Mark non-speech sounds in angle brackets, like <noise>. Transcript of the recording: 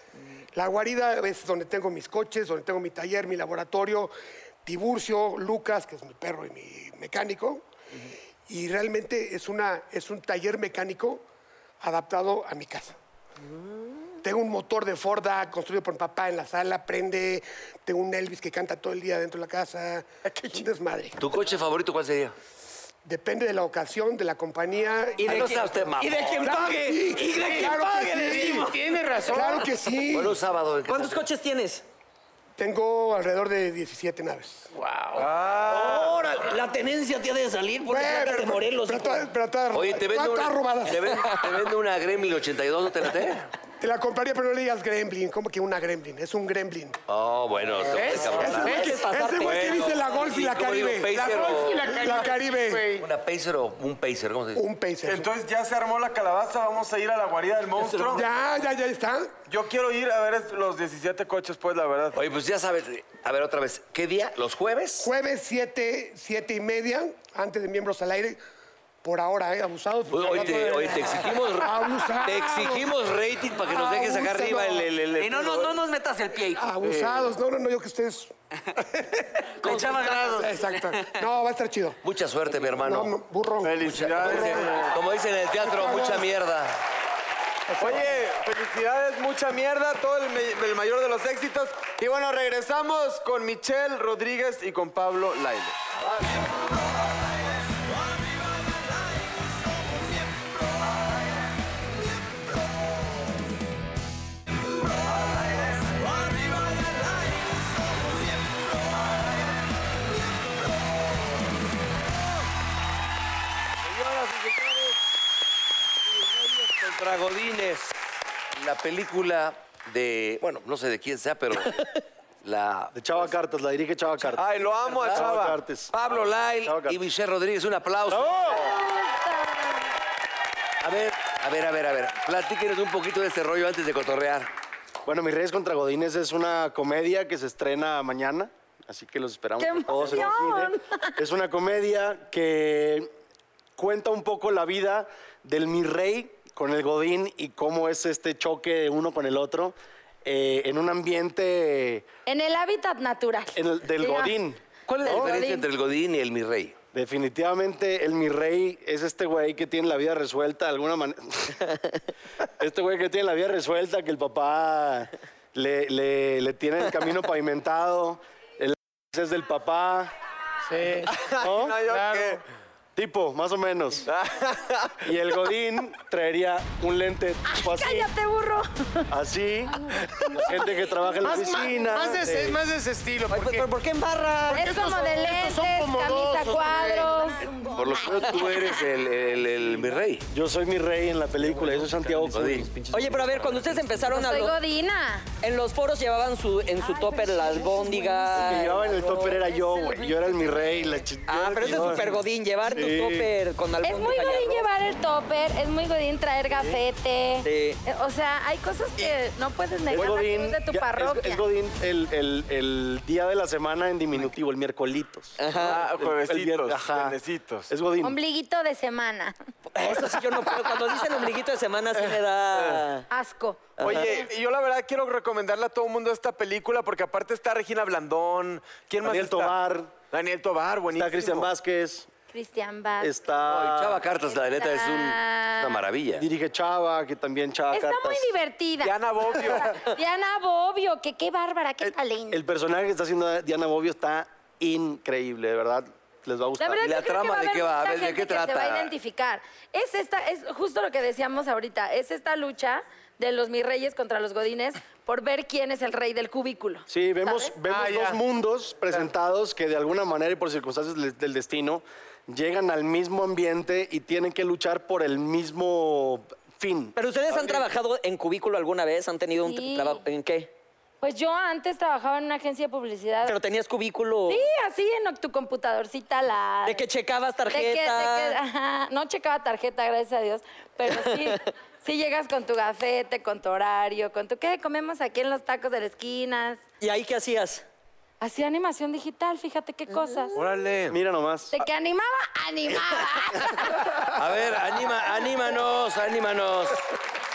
La guarida es donde tengo mis coches, donde tengo mi taller, mi laboratorio, Tiburcio, Lucas, que es mi perro y mi mecánico. Y realmente es, una, es un taller mecánico adaptado a mi casa. Tengo un motor de Forda construido por mi papá en la sala, prende. Tengo un Elvis que canta todo el día dentro de <laughs> la casa. Es un desmadre. ¿Tu coche favorito cuál sería? Depende de la ocasión, de la compañía. Y de Ah, no quién- sea usted mamón. y de quién Claro pague. que sí. Y de quién Claro que pague, sí. le digo. Tiene razón. Claro que sí. Bueno, un sábado. ¿en qué ¿Cuántos tal? coches tienes? Tengo alrededor de 17 naves. Ahora, la tenencia tiene de salir por las placas de Morelos. pero hijo. todas- pero todas Oye, te robadas. vendo, Todas una, robadas. te, vendo, te vendo una Gremlin 82, ¿no te la tengo? Te la compraría, pero no le digas gremlin. ¿Cómo que una gremlin? Es un gremlin. Oh, bueno, te vas a Ah, cabronar. ¿ves? ese pasarte. güey que Bueno, dice la Golf y la ¿cómo digo? Caribe. Pacer La o- Golf y la Caribe. La Caribe. güey. ¿Una Pacer o un Pacer? ¿Cómo se dice? Un pacer. Entonces ya se armó la calabaza, vamos a ir a la guarida del monstruo. Ya, ya, ya está. Yo quiero ir a ver es- los 17 coches, pues, la verdad. Oye, pues ya sabes. A ver, otra vez. ¿Qué día? ¿Los jueves? Jueves 7, 7 y media, antes de miembros al aire. Por ahora, ¿eh? Abusados. Hoy, hoy te, hoy te exigimos, Abusados. te exigimos rating para que nos dejes acá Abusados. arriba el, el- el- el- Y Eh, no, no, no nos metas el eh, pie, hijo. Abusados. No, no, no, yo que ustedes. Con chava grados. Exacto. No, va a estar chido. Mucha suerte, mi hermano. No, no, burro. Felicidades. Como- Como dicen en el teatro, mucha mierda. Oye, felicidades, mucha mierda, todo el, me- el mayor de los éxitos. Y bueno, regresamos con Michelle Rodríguez y con Pablo Laile. Contra Godínez. La película de. Bueno, no sé de quién sea, <laughs> pero. La De Chava Cartas, la dirige Chava Cartas. Ay, lo amo a Chava Chava. Cartas. Pablo Lyle Chava Cartas. y Michelle Rodríguez. Un aplauso. A ver, a ver, a ver, a ver. Platíquenos un poquito de este rollo antes de cotorrear. Bueno, Mis Reyes contra Godines es una comedia que se estrena mañana, así que los esperamos ¡Qué a todos en el emoción! cine. Es una comedia que cuenta un poco la vida del Mi Rey con el Godín y cómo es este choque de uno con el otro eh, en un ambiente En el hábitat natural. en el- del Diga. Godín. ¿Cuál es la Del diferencia Godín. entre el Godín y el Mi Rey? Definitivamente el mi rey es este güey que tiene la vida resuelta de alguna manera. <laughs> este güey que tiene la vida resuelta, que el papá le, le- le tiene el camino pavimentado, el <laughs> es del papá, Sí. <laughs> ¿no? No, yo qué. Tipo, más <laughs> o menos. y el godín traería un lente tipo así, ¡Cállate, burro! así, gente que trabaja en la Más, más, oficina. más de ese, Sí. más de ese estilo. Ay, Porque, ¿Pero por qué embarra? porque Es estos como son- de estos lentes, son camisa comodosos, cuadros. Por lo que veo, tú eres el, el- el Mi Rey. Yo soy mi rey en la película, yo soy Santiago Godín. Oye, pero a ver, cuando ustedes empezaron a... Soy lo- Godina. En los foros llevaban su, en su topper la albóndiga. que llevaba en el topper era yo, güey. Yo era el mi rey. La chi- Ah, yo- pero ese es yo- super godín, llevar tu Sí. topper con Es albóndiga. muy y godín arroz. llevar el topper, es muy godín traer gafete. Sí. Eh, O sea, hay cosas que no puedes Es negar la Godín, cruz de ya, tu es- parroquia. es Godín el, el- el día de la semana en diminutivo, el miércolitos. Ah, viernes, Juevesitos, ajá. juevesitos. Es Godín. Ombliguito de semana. <laughs> Eso sí yo no puedo. Cuando dicen ombliguito de semana sí me da... Asco. Oye, y yo la verdad quiero recomendarle a todo el mundo esta película porque aparte está Regina Blandón. ¿Quién más Daniel está? Tovar. Daniel Tobar, buenísimo. Está Cristian Vázquez, Cristian Vázquez. está... Ah. Chava Cartas, la neta, es un- una maravilla. Dirige Chava, que también Chava Está Cartas. muy divertida. Diana Bobbio. <laughs> Diana Bobbio, que qué bárbara, qué talento. El personaje que está haciendo Diana Bobbio está increíble, de verdad. Les va a La gustar. verdad, ¿Y la yo creo trama que de qué va? va? a A haber ver, mucha ¿de gente qué Que se va a trata? identificar. Es esta, es justo lo que decíamos ahorita, es esta lucha de los mis reyes contra los godines por ver quién es el rey del cubículo. Sí, vemos, ¿sabes? vemos Ah, ya. dos mundos presentados que de alguna manera y por circunstancias le- del destino llegan al mismo ambiente y tienen que luchar por el mismo fin. Pero ustedes han trabajado en cubículo alguna vez, han tenido un Sí. trabajo... ¿En qué? Pues yo antes trabajaba en una agencia de publicidad. Pero tenías cubículo... Sí, así en tu computadorcita la... De que checabas De que- tarjeta. de que- ah. ajá, no checaba tarjeta, gracias a Dios, pero sí, <laughs> sí llegas con tu gafete, con tu horario, con tu qué comemos aquí en los tacos de la esquina. ¿Y ahí qué hacías? Hacía animación digital, fíjate qué cosas. Órale. Mira nomás. De que animaba, animaba. A ver, anima, anímanos, anímanos.